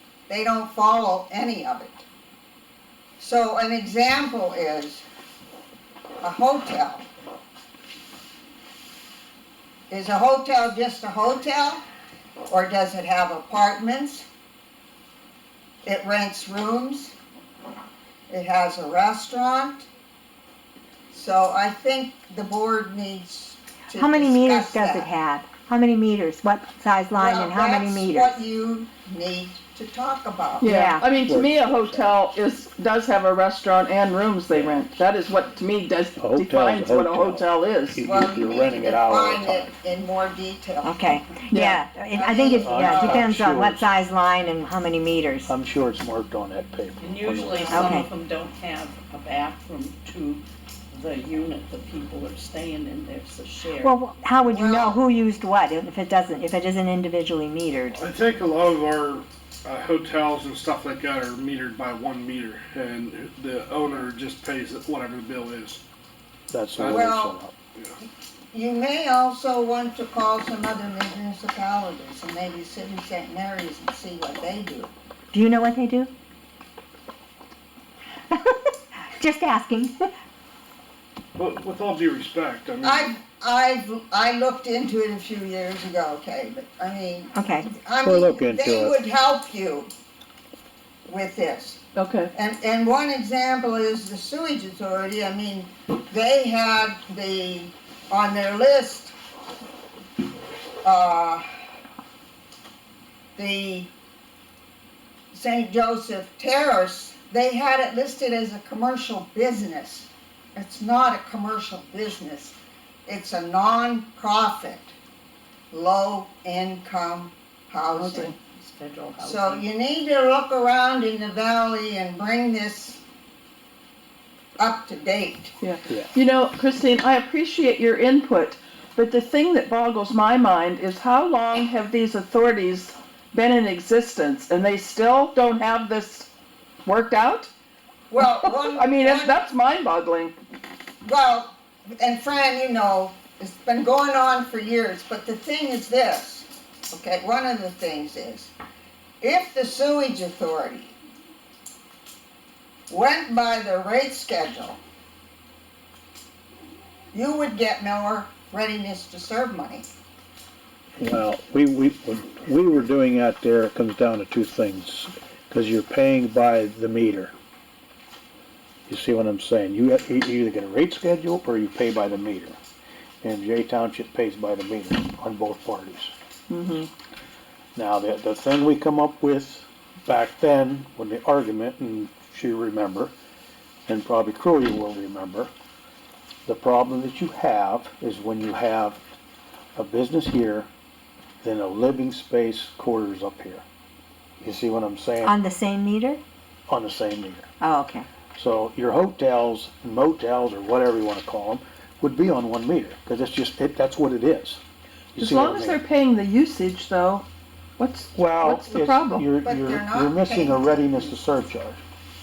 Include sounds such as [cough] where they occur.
they don't follow any of it. So an example is, a hotel. Is a hotel just a hotel, or does it have apartments? It rents rooms, it has a restaurant. So I think the board needs to How many meters discuss does that. it have? How many meters? What size line and how many Well, meters? that's what you need to talk about. Yeah. Yeah, I mean, to me, a hotel is, does have a restaurant and rooms they rent. That is what, to me, does, hotel's a defines what a hotel. hotel is. You- Well, you You're need renting to it out all the define it time. in more detail. Okay, yeah, Yeah. it- I think it, I'm yeah, not depends on sure. what size line and how many meters. I'm sure it's marked on that paper. And usually some Okay. of them don't have a bathroom to the unit the people are staying in, there's a shared. Well, wh- how would you know Well- who used what if it doesn't, if it isn't individually metered? I think a lot of our uh, hotels and stuff like that are metered by one meter, and the owner just pays whatever the bill is. That's the way it's Well- set up. You may also want to call some other municipalities and maybe City St. Mary's and see what they do. Do you know what they do? [laughs] Just asking. [laughs] But with all due respect, I mean, I've, I've, I looked into it a few years ago, okay, but I mean, Okay, I We'll look mean, into they it. would help you with this. Okay, And, and one example is the sewage authority, I mean, they had the, on their list, uh, the St. Joseph Terrace, they had it listed as a commercial business. It's not a commercial business, it's a non-profit, low-income housing. housing, it's federal So housing. you need to look around in the valley and bring this up to date. you know, Christine, I appreciate your input, but the thing that boggles my mind is how long have these authorities been in existence and they still don't have this worked out? Well, one, [laughs] I mean, it's, one- that's mind boggling. well, and Fran, you know, it's been going on for years, but the thing is this, okay, one of the things is, if the sewage authority went by the rate schedule, you would get more readiness to serve money. Well, we, we, when we were doing that there, it comes down to two things, because you're paying by the meter. You see what I'm saying? You, have- you either get a rate schedule or you pay by the meter. And Jay Township pays by the meter on both parties. Mm-hmm. Mhm. Now, the, the thing we come up with back then, when the argument, and she remember, and probably Crowley will remember, the problem that you have is when you have a business here, then a living space quarters up here. You see what I'm saying? on the same meter? On the same meter. Oh, okay, So your hotels, motels, or whatever you want to call them, would be on one meter, because it's just, it, that's what it is. You As see what long I as mean? they're paying the usage though, what's, Well, what's the it's- problem? You're, But you're, they're not you're missing a paying. readiness to serve charge.